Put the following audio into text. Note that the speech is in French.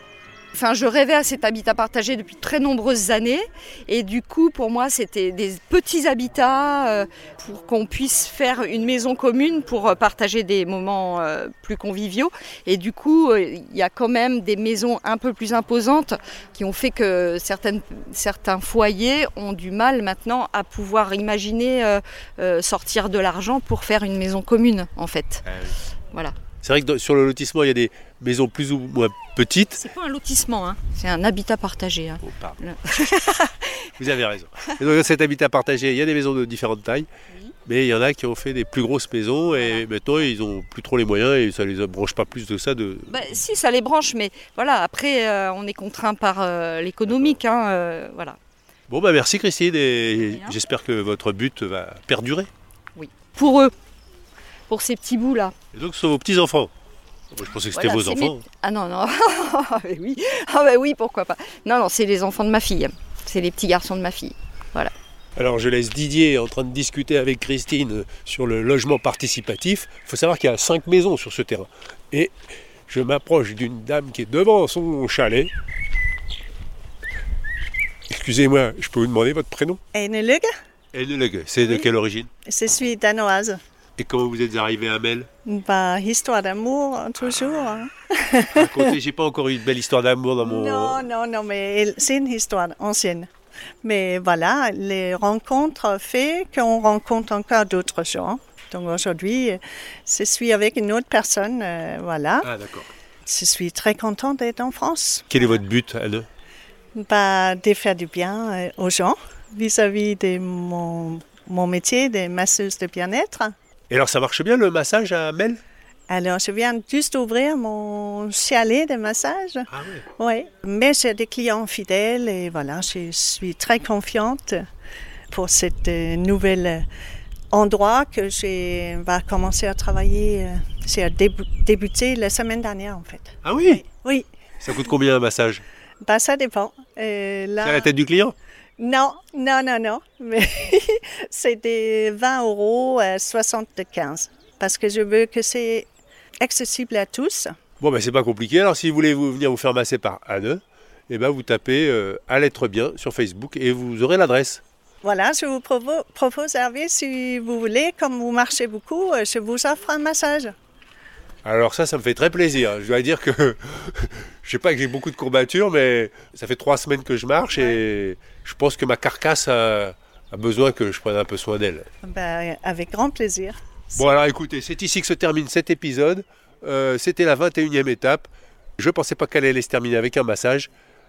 Enfin, je rêvais à cet habitat partagé depuis très nombreuses années. Et du coup, pour moi, c'était des petits habitats euh, pour qu'on puisse faire une maison commune pour euh, partager des moments euh, plus conviviaux. Et du coup, il y a quand même des maisons un peu plus imposantes qui ont fait que certaines, certains foyers ont du mal maintenant à pouvoir imaginer sortir de l'argent pour faire une maison commune, en fait. Ah Voilà. C'est vrai que sur le lotissement, il y a des maisons plus ou moins petites. C'est pas un lotissement, hein. c'est un habitat partagé. hein. Oh, pardon. Vous avez raison. Et donc, dans cet habitat partagé, il y a des maisons de différentes tailles. Oui. Mais il y en a qui ont fait des plus grosses maisons et maintenant ils ont plus trop les moyens et ça les branche pas plus de ça de. Bah, si, ça les branche, mais voilà, après, euh, on est contraint par euh, l'économique. hein, euh, voilà. Bon bah merci Christine et j'espère que votre but va perdurer. Pour eux, pour ces petits bouts-là. Et donc ce sont vos petits enfants. Moi, je pensais que c'était Voilà, vos c'est mes- enfants. Ah non, non, Ah, mais oui, ah bah oui, pourquoi pas. Non, non, c'est les enfants de ma fille. C'est les petits garçons de ma fille. Alors je laisse Didier en train de discuter avec Christine sur le logement participatif. Il faut savoir qu'il y a cinq maisons sur ce terrain. Et je m'approche d'une dame qui est devant son chalet. Excusez-moi, je peux vous demander votre prénom? Enelug, Enneleg, c'est de Oui. quelle origine? Je suis danoise. Et comment vous êtes arrivé à Mel Bah, histoire d'amour, toujours. hein. Racontez, j'ai pas encore eu une belle histoire d'amour dans mon... Non, non, non, mais c'est une histoire ancienne. Mais voilà, les rencontres fait qu'on rencontre encore d'autres gens. Donc aujourd'hui, je suis avec une autre personne, euh, voilà. Ah d'accord. Je suis très contente d'être en France. Quel est votre but, Anne Bah, de faire du bien euh, aux gens vis-à-vis de mon, mon métier de masseuse de bien-être. Et alors ça marche bien le massage à Mel? Alors, je viens juste d'ouvrir mon chalet de massage. Ah oui. Oui, mais j'ai des clients fidèles et voilà, je suis très confiante pour cet euh, nouvel euh, endroit que j'ai va commencer à travailler. euh, J'ai débu- débuté la semaine dernière en fait. Ah oui? Oui, Ça coûte combien un massage? Bah ça dépend. Euh, là, C'est à la tête du client? Non, non, non, non, mais c'est des 20 euros à 75 parce que je veux que c'est accessible à tous. Bon ben c'est pas compliqué, alors si vous voulez vous, venir vous faire masser par Anne, eh ben, vous tapez euh, à l'être bien sur Facebook et vous aurez l'adresse. Voilà, je vous propose, Hervé, si vous voulez, comme vous marchez beaucoup, euh, je vous offre un massage. Alors ça, ça me fait très plaisir. Je dois dire que je sais pas que j'ai beaucoup de courbatures, mais ça fait trois semaines que je marche et je pense que ma carcasse a, a besoin que je prenne un peu soin d'elle. Ben, avec grand plaisir. Bon alors écoutez, c'est ici que se termine cet épisode. Euh, C'était la 21e étape. Je pensais pas qu'elle allait se terminer avec un massage.